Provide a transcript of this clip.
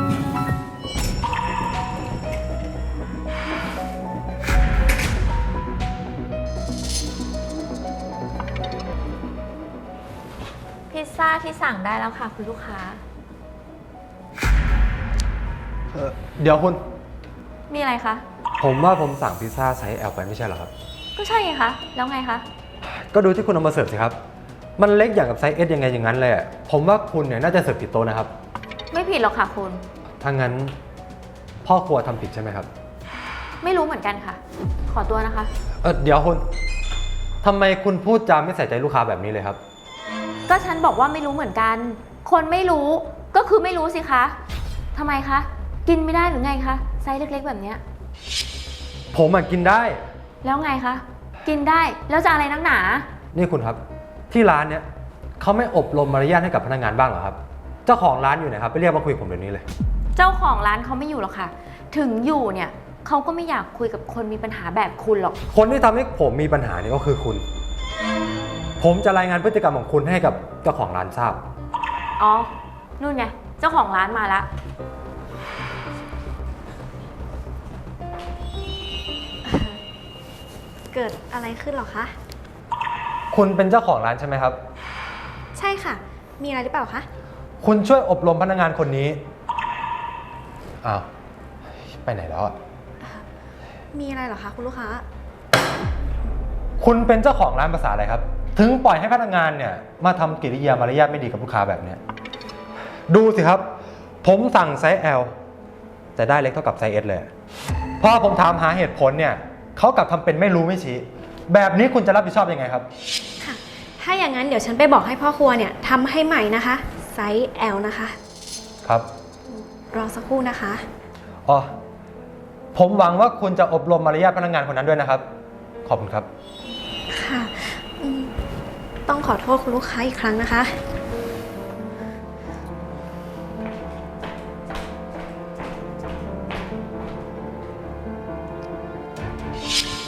ซ่าที่สั่งได้แล้วค่ะ คุณลูกค้า เอ่อเดี๋ยวคุณ มีอะไรคะ ผมว่าผมสั่งพิซซ่าไซส์ L ไปไม่ใช่เหรอครับ ก็ใช่ไงคะ แล้วไงคะ ก็ดูที่คุณเอามาเสิร์ฟสิครับ มันเล็กอย่างกับไซส์ S ยังไงอย่างนั้นเลยอะผมว่าคุณเนี่ยน่าจะเสิร์ฟผิดโต๊ะนะครับ ไม่ผิดหรอกค่ะคุณ ถ้างั้นพ่อครัวทำผิดใช่ไหมครับ ไม่รู้เหมือนกันค่ะ ขอตัวนะคะ เออเดี๋ยวคุณทำไมคุณพูดจาไม่ใส่ใจลูกค้าแบบนี้เลยครับ ก็ฉันบอกว่าไม่รู้เหมือนกัน คนไม่รู้ก็คือไม่รู้สิคะทำไมคะ กินไม่ได้หรือไงคะ ไซส์เล็กๆแบบเนี้ย ผมอะกินได้ แล้วไงคะ กินได้ แล้วจะอะไรนักหนา นี่คุณครับ ที่ร้านเนี่ยเขาไม่อบรมมารยาทให้กับพนักงานบ้างเหรอครับ เจ้าของร้านอยู่ไหนครับไปเรียกมาคุยกับผมเดี๋ยวนี้เลย เจ้าของร้านเขาไม่อยู่หรอกค่ะ ถึงอยู่เนี่ยเขาก็ไม่อยากคุยกับคนมีปัญหาแบบคุณหรอก คนที่ทำให้ผมมีปัญหานี่ก็คือคุณ ผมจะรายงานพฤติกรรมของคุณให้กับเจ้าของร้านทราบ อ๋อ นู่นไง เจ้าของร้านมาละ เกิดอะไรขึ้นเหรอคะ คุณเป็นเจ้าของร้านใช่ไหมครับ ใช่ค่ะ มีอะไรหรือเปล่าคะ คุณช่วยอบรมพนักงานคนนี้ อ้าว ไปไหนแล้วอะมีอะไรเหรอคะคุณลูกค้า คุณเป็นเจ้าของร้านภาษาอะไรครับ ถึงปล่อยให้พนักงานเนี่ย มาทำกิริยามารยาทไม่ดีกับลูกค้าแบบเนี้ย ดูสิครับ ผมสั่งไซส์ L แต่ได้เล็กเท่ากับไซส์ S เลย พอผมถามหาเหตุผลเนี่ย เขากลับทำเป็นไม่รู้ไม่ชี้ แบบนี้คุณจะรับผิดชอบยังไงครับ ค่ะ ถ้าอย่างนั้นเดี๋ยวฉันไปบอกให้พ่อครัวเนี่ยทำให้ใหม่นะคะ ไซส์ L นะคะ ครับ รอสักครู่นะคะ อ๋อ ผมหวังว่าคุณจะอบรมมารยาทพนักงานคนนั้นด้วยนะครับ ขอบคุณครับ ค่ะอืมต้องขอโทษคุณลูกค้าอีกครั้งนะคะ